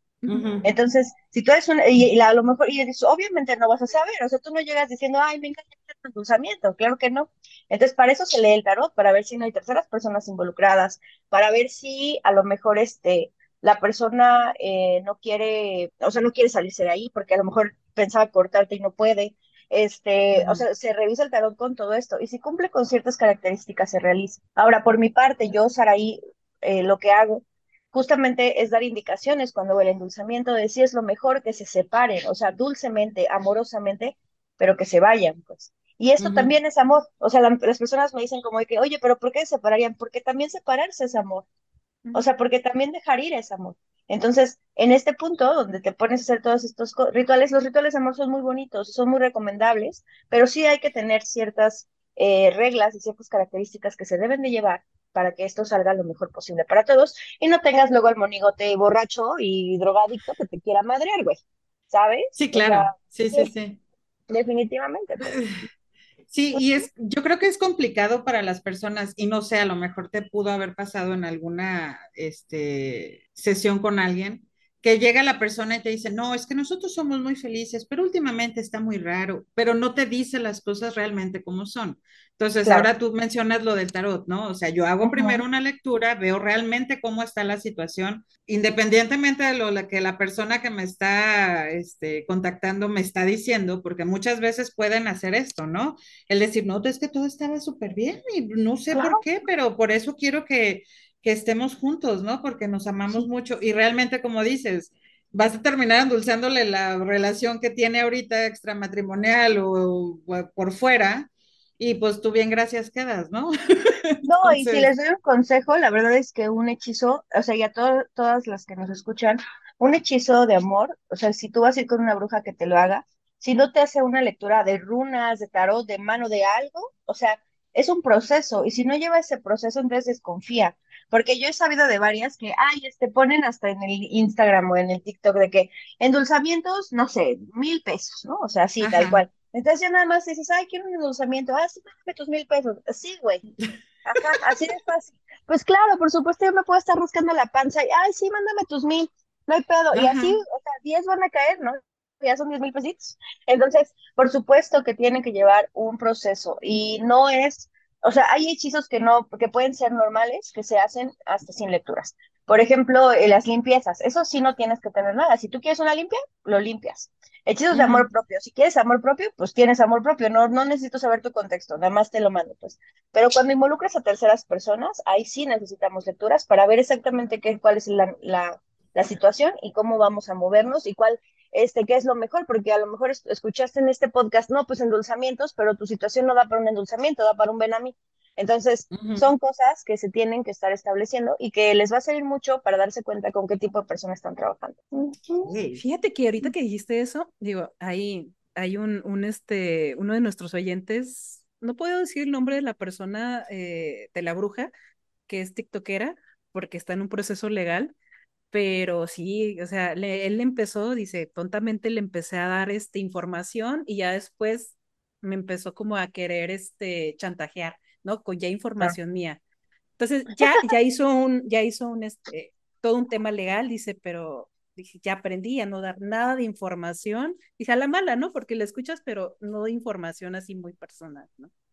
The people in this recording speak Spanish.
Entonces, si tú eres un, y, a lo mejor, y obviamente no vas a saber, o sea, tú no llegas diciendo, ay, me encanta el endulzamiento, claro que no. Entonces, para eso se lee el tarot, para ver si no hay terceras personas involucradas, para ver si a lo mejor este, la persona eh, no quiere, o sea, no quiere salirse de ahí, porque a lo mejor pensaba cortarte y no puede. Este, o sea, se revisa el tarot con todo esto, y si cumple con ciertas características, se realiza. Ahora, por mi parte, yo, Saraí, eh, lo que hago justamente es dar indicaciones cuando el endulzamiento de sí es lo mejor que se separen, o sea, dulcemente, amorosamente, pero que se vayan, pues. Y esto también es amor, o sea, las personas me dicen como de que, oye, pero ¿por qué se separarían? Porque también separarse es amor, o sea, porque también dejar ir es amor. Entonces, en este punto donde te pones a hacer todos estos rituales, los rituales de amor son muy bonitos, son muy recomendables, pero sí hay que tener ciertas eh, reglas y ciertas características que se deben de llevar para que esto salga lo mejor posible para todos y no tengas luego al monigote borracho y drogadicto que te quiera madrear, güey, ¿sabes? Sí, claro, sí, sí, sí. Definitivamente. Pues. Sí, y es, yo creo que es complicado para las personas, y no sé, a lo mejor te pudo haber pasado en alguna este, sesión con alguien, que llega la persona y te dice, no, es que nosotros somos muy felices, pero últimamente está muy raro, pero no te dice las cosas realmente como son. Entonces, ahora tú mencionas lo del tarot, ¿no? O sea, yo hago primero una lectura, veo realmente cómo está la situación, independientemente de lo que la persona que me está este, contactando me está diciendo, porque muchas veces pueden hacer esto, ¿no? El decir, no, es que todo estaba súper bien y no sé por qué, pero por eso quiero que que estemos juntos, ¿no? Porque nos amamos mucho y realmente, como dices, vas a terminar endulzándole la relación que tiene ahorita extramatrimonial o, por fuera y pues tú bien gracias quedas, ¿no? No, y si les doy un consejo, la verdad es que un hechizo, o sea, ya todas las que nos escuchan, un hechizo de amor, o sea, si tú vas a ir con una bruja que te lo haga, si no te hace una lectura de runas, de tarot, de mano, de algo, o sea, es un proceso, y si no lleva ese proceso, entonces desconfía, porque yo he sabido de varias que, ay, este, ponen hasta en el Instagram o en el TikTok de que endulzamientos, no sé, mil pesos, ¿no? O sea, así, tal cual. Entonces ya nada más dices, ay, quiero un endulzamiento, ah, sí, mándame tus mil pesos, sí, güey, ajá, así de fácil. Pues claro, por supuesto, yo me puedo estar rascando la panza y, ay, sí, mándame tus mil, no hay pedo, y así, o sea, 10 van a caer, ¿no? Ya son 10 mil pesitos. Entonces, por supuesto que tienen que llevar un proceso y no es, o sea, hay hechizos que no, que pueden ser normales, que se hacen hasta sin lecturas. Por ejemplo, eh, las limpiezas, eso sí no tienes que tener nada. Si tú quieres una limpia, lo limpias. Hechizos de amor propio. Si quieres amor propio, pues tienes amor propio. No, no necesito saber tu contexto, nada más te lo mando, pues. Pero cuando involucras a terceras personas, ahí sí necesitamos lecturas para ver exactamente qué, cuál es la, la, la situación y cómo vamos a movernos y cuál, este, qué es lo mejor, porque a lo mejor escuchaste en este podcast, no, pues endulzamientos, pero tu situación no da para un endulzamiento, da para un benami. Entonces, son cosas que se tienen que estar estableciendo y que les va a servir mucho para darse cuenta con qué tipo de personas están trabajando. Fíjate que ahorita que dijiste eso, digo, ahí hay un, un, este, uno de nuestros oyentes, no puedo decir el nombre de la persona, eh, de la bruja, que es tiktokera, porque está en un proceso legal, pero sí, o sea, él empezó, dice, tontamente le empecé a dar este, información y ya después me empezó como a querer este, chantajear ¿no? Con ya información mía. Entonces, ya, ya hizo un, ya hizo un, este, todo un tema legal, dice, pero dice, ya aprendí a no dar nada de información, dice, a la mala, ¿no? Porque la escuchas, pero no de información así muy personal, ¿no?